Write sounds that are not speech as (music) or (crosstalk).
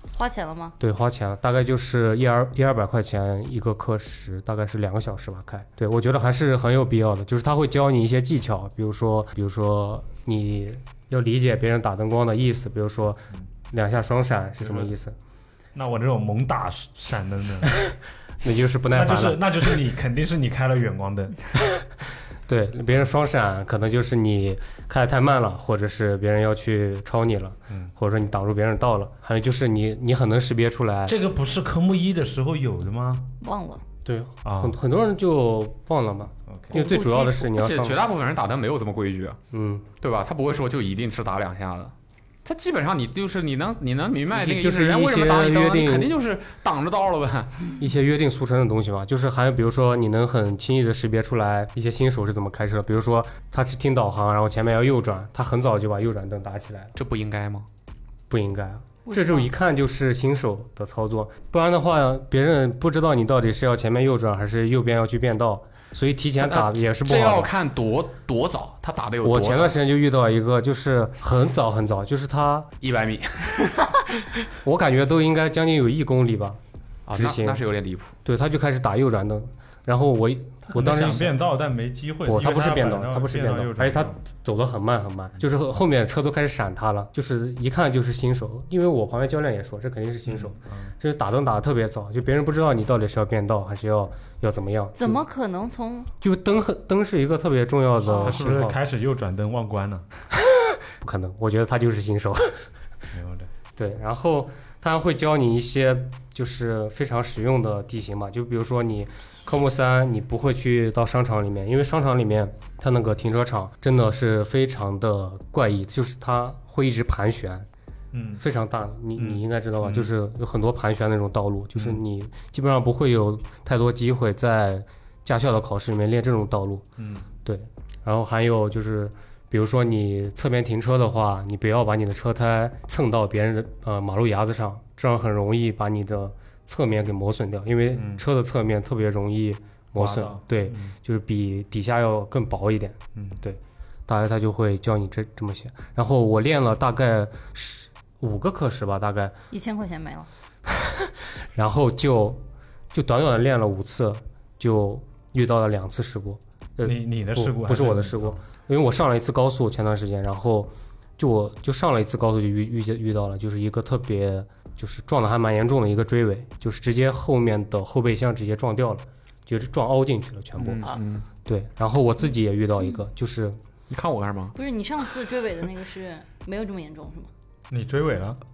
花钱了吗？对，花钱大概就是一二一二百块钱一个课时，大概是两个小时吧开。对我觉得还是很有必要的，就是他会教你一些技巧，比如说，比如说你要理解别人打灯光的意思，比如说两下双闪是什么意思，那我这种猛打闪灯的， (laughs) 那就是不耐那就烦是了。那就是你肯定是你开了远光 (laughs) 灯，对，别人双闪可能就是你开的太慢了，或者是别人要去超你了，嗯或者说你挡住别人道了，还有就是你你很能识别出来，这个不是科目一的时候有的吗？忘了，对，啊很很多人就忘了嘛，因为最主要的是你而要且上绝，大部分人打灯没有这么规矩，啊嗯。对吧？他不会说就一定是打两下的。他基本上你就是你能你能明白就那个意就思是人家一为什么些打你灯约啊，你定肯定就是挡着道了呗。 (laughs) 一些约定俗成的东西吧，就是还有比如说你能很轻易的识别出来一些新手是怎么开车的，比如说他只听导航，然后前面要右转，他很早就把右转灯打起来了，这不应该吗？不应该啊。这就一看就是新手的操作，不然的话别人不知道你到底是要前面右转还是右边要去变道，所以提前打也是不这要好的。看多多早，他打的有多我早。前段时间就遇到一个，就是很早很早，就是他，一百米我感觉都应该将近有一公里吧，啊，直那行那是有点离谱。对，他就开始打右转灯，然后我我当时想一变道，但没机会。不，因为他不是变道，反倒他不是变变道右，转而且他走得很慢很慢，就是后后面车都开始闪他了，就是一看就是新手。因为我旁边教练也说，这肯定是新手，嗯就是打灯打得特别早，就别人不知道你到底是要变道还是要要怎么样。怎么可能从就灯很灯是一个特别重要的他是信不是号，开始右转灯忘关了？不可能，我觉得他就是新手。 (laughs) 没有的，对，然后他会教你一些就是非常实用的地形嘛，就比如说你科目三你不会去到商场里面，因为商场里面它那个停车场真的是非常的怪异，就是它会一直盘旋，嗯，非常大，你嗯你应该知道吧？嗯就是有很多盘旋那种道路，就是嗯你基本上不会有太多机会在驾校的考试里面练这种道路。嗯，对。然后还有就是，比如说你侧边停车的话，你不要把你的车胎蹭到别人的呃马路牙子上，这样很容易把你的侧面给磨损掉，因为嗯车的侧面特别容易磨损。刮到对，嗯就是比底下要更薄一点。嗯对，大概他就会教你这这么写。然后我练了大概十五个课时吧，大概，一千块钱没了？然后就就短短的练了五次，就遇到了两次事故。呃你你的不事故不是还我的事故你，因为我上了一次高速，前段时间，然后就我就上了一次高速就遇遇见遇到了，就是一个特别就是撞的还蛮严重的一个追尾，就是直接后面的后备箱直接撞掉了，就是撞凹进去了全部。嗯，对，然后我自己也遇到一个，就是你看我干什么？不是，你上次追尾的那个是没有这么严重是吗？你追尾了，